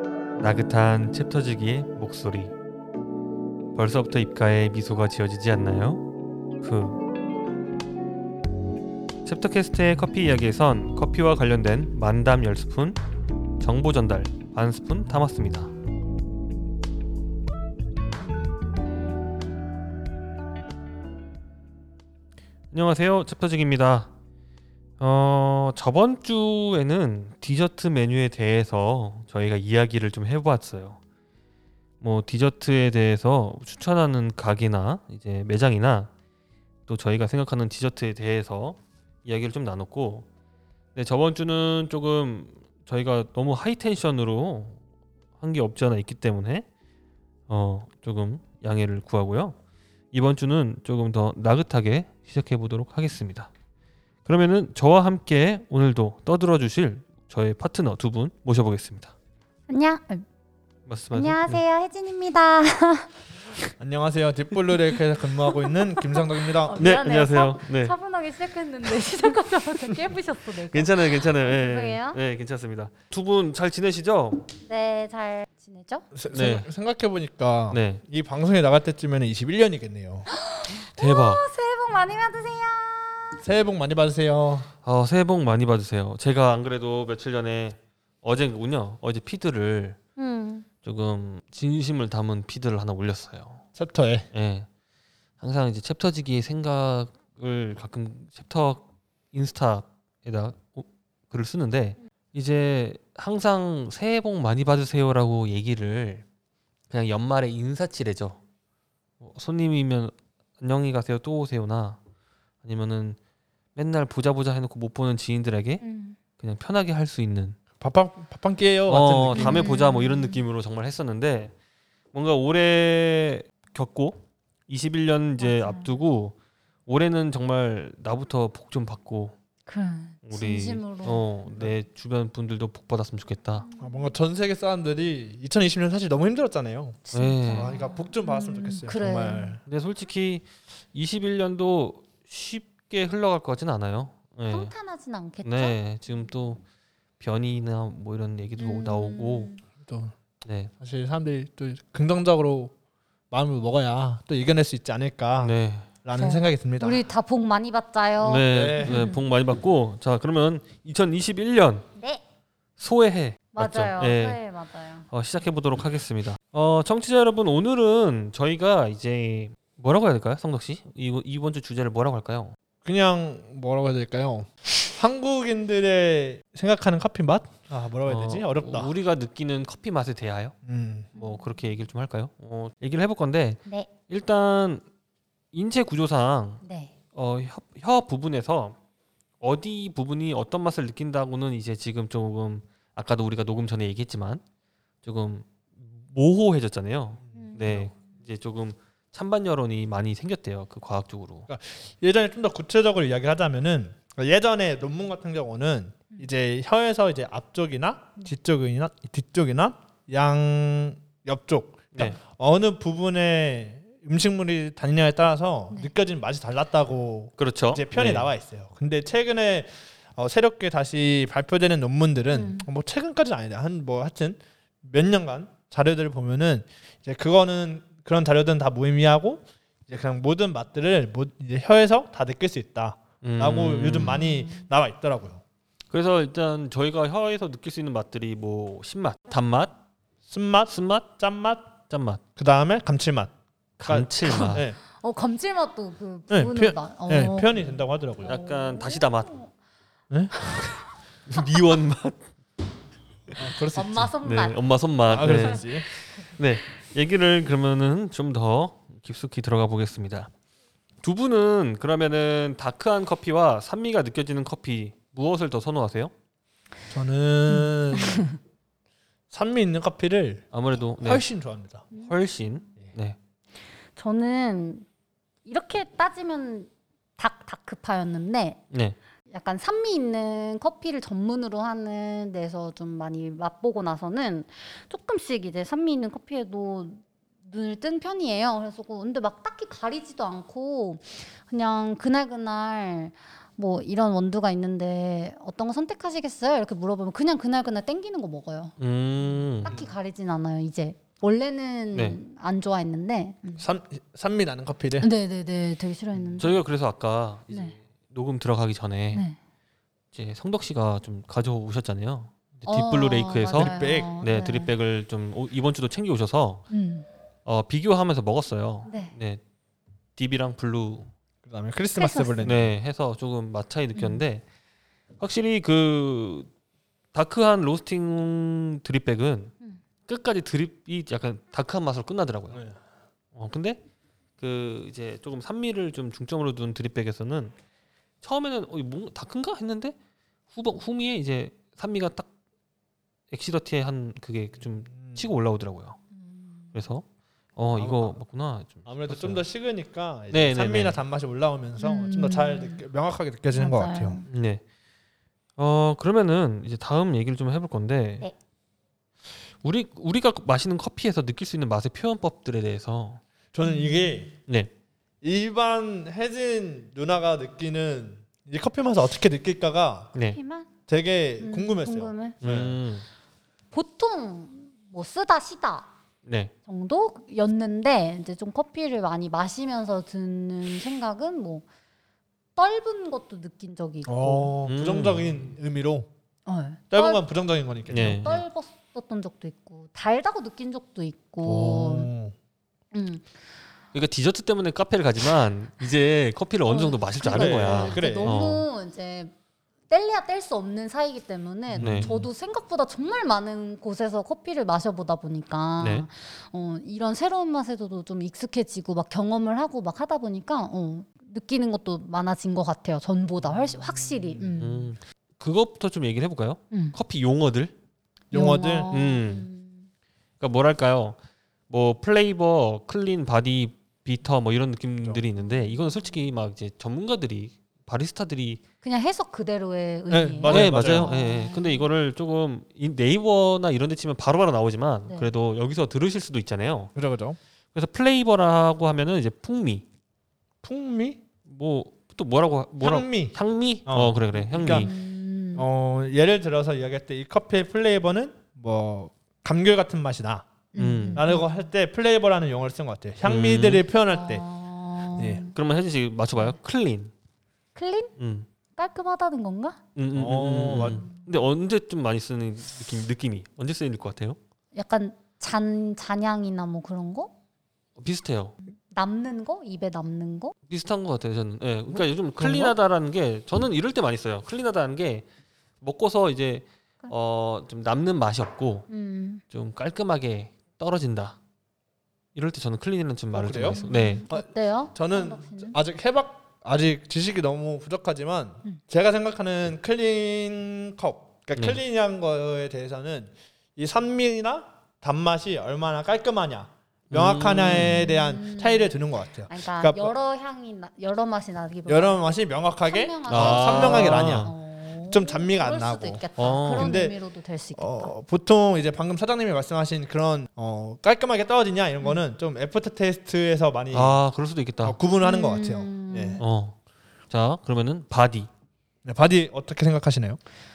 나긋한 챕터지기의 목소리. 벌써부터 입가에 미소가 지어지지 않나요? 후. 챕터캐스트의 커피 이야기에선 커피와 관련된 만담 10스푼, 정보 전달 반 스푼 담았습니다. 안녕하세요. 챕터직입니다. 어, 저번 주에는 디저트 메뉴에 대해서 저희가 이야기를 좀 해보았어요. 뭐 디저트에 대해서 추천하는 가게나 이제 매장이나 또 저희가 생각하는 디저트에 대해서 이야기를 좀 나눴고, 근데 저번 주는 조금 저희가 너무 하이 텐션으로 한 게 없지 않아 있기 때문에 어, 조금 양해를 구하고요. 이번 주는 조금 더 나긋하게 시작해 보도록 하겠습니다. 그러면은 저와 함께 오늘도 떠들어 주실 저의 파트너 두 분 모셔보겠습니다. 아, 안녕. 말씀하세요. 안녕하세요. 혜진입니다. 네. 안녕하세요. 딥블루레이크에서 근무하고 있는 김상덕입니다. 네, 미안해요. 안녕하세요. 네. 차분하게 시작했는데 시작하자마자 깨부셨어 내가. 괜찮아요, 괜찮아요. 예, 예. 죄송해요. 네, 괜찮습니다. 두 분 잘 지내시죠? 네, 잘 지내죠? 네. 생각해 보니까 네. 이 방송이 나갈 때쯤에는 21년이겠네요. 대박. 아, 새해 복 많이 받으세요. 새해 복 많이 받으세요. 어, 새해 복 많이 받으세요. 제가 안 그래도 며칠 전에 어제군요. 어제 피드를 음. 조금 진심을 담은 피드를 하나 올렸어요. 챕터에 예. 항상 이제 챕터지기의 생각을 가끔 챕터 인스타에다 오- 글을 쓰는데 이제 항상 새해 복 많이 받으세요라고 얘기를 그냥 연말에 인사치레죠. 뭐 손님이면 안녕히 가세요 또 오세요나 아니면은 맨날 보자 보자 해놓고 못 보는 지인들에게 음. 그냥 편하게 할 수 있는 밥한 밥한 끼예요. 어, 같은 느낌. 다음에 보자 뭐 이런 음. 느낌으로 정말 했었는데 뭔가 올해 겪고 21년 이제 맞아요. 앞두고 올해는 정말 나부터 복 좀 받고 그래. 우리 진심으로. 음. 어, 내 주변 분들도 복 받았으면 좋겠다. 아, 뭔가 전 세계 사람들이 2020년 사실 너무 힘들었잖아요. 네. 아, 그러니까 복 좀 받았으면 음, 좋겠어요. 그래. 정말 근데 솔직히 21년도 쉽게 흘러갈 것 같진 않아요. 네. 평탄하진 않겠죠? 네. 지금 또 변이나 뭐 이런 얘기도 음. 나오고 또 네. 사실 사람들이 또 긍정적으로 마음을 먹어야 또 이겨낼 수 있지 않을까라는 네. 네. 생각이 듭니다. 우리 다 복 많이 받자요. 네. 네. 네. 복 많이 받고 자, 그러면 2021년 네, 소외해 맞아요. 맞죠? 예. 네, 맞아요. 어, 시작해 보도록 하겠습니다. 어, 청취자 여러분 오늘은 저희가 이제 뭐라고 해야 될까요, 성덕 씨? 이, 이번 주 주제를 뭐라고 할까요? 그냥 뭐라고 해야 될까요? 한국인들의 생각하는 커피 맛? 아 뭐라고 해야 되지? 어, 어렵다. 우리가 느끼는 커피 맛에 대하여 음. 뭐 그렇게 얘기를 좀 할까요? 어, 얘기를 해볼 건데 네, 일단 인체 구조상 네. 어, 혀, 혀 부분에서 어디 부분이 어떤 맛을 느낀다고는 이제 지금 조금 아까도 우리가 녹음 전에 얘기했지만 조금 모호해졌잖아요. 음. 네, 이제 조금 찬반 여론이 많이 생겼대요. 그 과학적으로. 예전에 좀 더 구체적으로 이야기를 하자면은 예전에 논문 같은 경우는 이제 혀에서 이제 앞쪽이나 뒤쪽이나 뒤쪽이나 양 옆쪽 그러니까 네. 어느 부분에 음식물이 다니냐에 따라서 네. 느껴지는 맛이 달랐다고 그렇죠. 이제 편에 네. 나와 있어요. 근데 최근에 어, 새롭게 다시 발표되는 논문들은 뭐 최근까지는 아니다. 한 뭐 하여튼 몇 년간 자료들을 보면은 이제 그거는 그런 자료들은 다 무의미하고 이제 그냥 모든 맛들을 모, 이제 혀에서 다 느낄 수 있다라고 음. 요즘 많이 나와 있더라고요. 그래서 일단 저희가 혀에서 느낄 수 있는 맛들이 뭐 신맛, 단맛, 쓴맛, 쓴맛, 짠맛, 짠맛, 그 다음에 감칠맛. 감칠맛, 네, 어 감칠맛도 그 네, 부분을 표- 나. 어. 네, 표현이 된다고 하더라고요. 약간 다시다 맛, 네? 미원 맛, 아, 그럴 수 있지. 엄마 손맛. 네, 엄마 손맛. 아, 그럴 수 네. 있지. 네, 얘기를 그러면은 좀 더 깊숙이 들어가 보겠습니다. 두 분은 그러면은 다크한 커피와 산미가 느껴지는 커피 무엇을 더 선호하세요? 저는 산미 있는 커피를 아무래도 네, 훨씬 좋아합니다. 훨씬 네. 저는 이렇게 따지면 닭 다크파였는데 네. 약간 산미 있는 커피를 전문으로 하는 데서 좀 많이 맛보고 나서는 조금씩 이제 산미 있는 커피에도 눈을 뜬 편이에요. 그래서 그- 근데 막 딱히 가리지도 않고 그냥 그날 그날 뭐 이런 원두가 있는데 어떤 거 선택하시겠어요? 이렇게 물어보면 그냥 그날 그날 땡기는 거 먹어요. 음. 딱히 가리진 않아요. 이제 원래는 네. 안 좋아했는데 음. 삼, 산미 나는 커피를 네네네 되게 싫어했는데 저희가 그래서 아까 이제 네. 녹음 들어가기 전에 네. 이제 성덕 씨가 좀 가져오셨잖아요. 어, 딥블루 레이크에서 맞아요. 드립백. 네, 드립백을 좀 오- 이번 주도 챙겨 오셔서 음. 어, 비교하면서 먹었어요. 네. 네. 딥이랑 블루 그다음에 크리스마스 크리스마스. 블렌드 네, 해서 조금 맛 차이 느꼈는데 음. 확실히 그 다크한 로스팅 드립백은 음. 끝까지 드립이 약간 다크한 맛으로 끝나더라고요. 네. 어, 근데 그 이제 조금 산미를 좀 중점으로 둔 드립백에서는 처음에는 어, 이거 뭔가 다크인가 했는데 후미에 이제 산미가 딱 엑시더티에 한 그게 좀 음. 아, 치고 올라오더라고요. 그래서 어 이거 맞구나 좀 아무래도 좀 싶었어요. 더 식으니까 이제 네, 네, 산미나 네. 단맛이 올라오면서 음. 좀 더 잘 명확하게 느껴지는 것 맞아요. 같아요. 네. 어 그러면은 이제 다음 얘기를 좀 해볼 건데 네. 우리 우리가 마시는 커피에서 느낄 수 있는 맛의 표현법들에 대해서 저는 이게 네. 일반 혜진 누나가 느끼는 이 커피 맛을 어떻게 느낄까가 네. 피만? 되게 음, 예, 궁금했어요. 궁금해. 네. 음. 보통 뭐 쓰다 시다 네. 정도였는데 이제 좀 커피를 많이 마시면서 드는 생각은 뭐 떫은 것도 느낀 적이 있고 어, 음. 부정적인 의미로 네. 짧은 건 부정적인 거니까요. 네. 떫- 떫었던 적도 있고 달다고 느낀 적도 있고 오. 음. 그러니까 디저트 때문에 카페를 가지만 이제 커피를 어느 정도 마실 줄 아는 그래. 거야. 이제 그래. 어. 너무 이제 뗄래야 뗄 수 없는 사이기 때문에 네. 저도 생각보다 정말 많은 곳에서 커피를 마셔보다 보니까 네. 어, 이런 새로운 맛에도 좀 익숙해지고 막 경험을 하고 막 하다 보니까 어, 느끼는 것도 많아진 것 같아요. 전보다 훨씬 확실히. 음. 음. 그것부터 좀 얘기를 해볼까요? 음. 커피 용어들. 용어들. 용어. 음. 그러니까 뭐랄까요? 뭐 플레이버, 클린 바디, 비터 뭐 이런 느낌들이 있는데 이건 솔직히 막 이제 전문가들이 바리스타들이 그냥 해석 그대로의 네, 의미. 맞아요, 네, 맞아요. 예, 맞아요. 예. 근데 이거를 조금 이 네이버나 이런 데 치면 바로바로 나오지만 네. 그래도 여기서 들으실 수도 있잖아요. 그죠 그죠. 그래서 플레이버라고 하면은 이제 풍미. 풍미, 뭐 또 뭐라고 뭐라 향미. 향미? 어. 어, 그래 그래. 향미. 그러니까 음. 어, 예를 들어서 이야기할 때 이 커피의 플레이버는 뭐 감귤 같은 맛이다. 음. 라고 할 때 플레이버라는 용어를 쓴 것 같아요. 음. 향미들을 표현할 때. 아. 예. 그러면 혜진 씨 맞춰 봐요. 클린. 클린 음. 깔끔하다는 건가? 음, 음, 음, 어, 음, 음. 맞- 근데 언제 좀 많이 쓰는 느낌 느낌이 언제 쓰일 것 같아요? 약간 잔 잔향이나 뭐 그런 거? 비슷해요. 남는 거? 입에 남는 거? 비슷한 것 같아요. 저는. 예. 그러니까 요즘 클린하다라는 게 저는 이럴 때 많이 써요. 클린하다는 게 먹고서 이제 어 좀 남는 맛이 없고 음. 좀 깔끔하게 떨어진다. 이럴 때 저는 클린이라는 좀 어, 말을 그래요? 좀 많이 써요. 네. 어때요? 저는 상덕 씨는? 아직 해박 아직 지식이 너무 부족하지만 음. 제가 생각하는 클린 컵, 그러니까 네. 클린이란 거에 대해서는 이 산미나 단맛이 얼마나 깔끔하냐, 명확하냐에 대한 음. 차이를 두는 것 같아요. 아니, 그러니까, 그러니까 여러 향이 나, 여러 맛이 나기보다 여러 맛이 명확하게 선명하게. 아. 선명하게 나냐. 어. 좀 잔미가 안 그럴 수도 나고. 있겠다. 어. 그런 근데, 의미로도 될 수 있겠다. 어, 보통 이제 방금 사장님이 말씀하신 그런 어, 깔끔하게 떨어지냐 음. 이런 거는 좀 애프터 테스트에서 많이 아, 그럴 수도 있겠다. 어, 구분을 하는 것 음. 같아요. 예. 어. 자, 그러면은 바디. 네, 바디 어떻게 생각하시나요?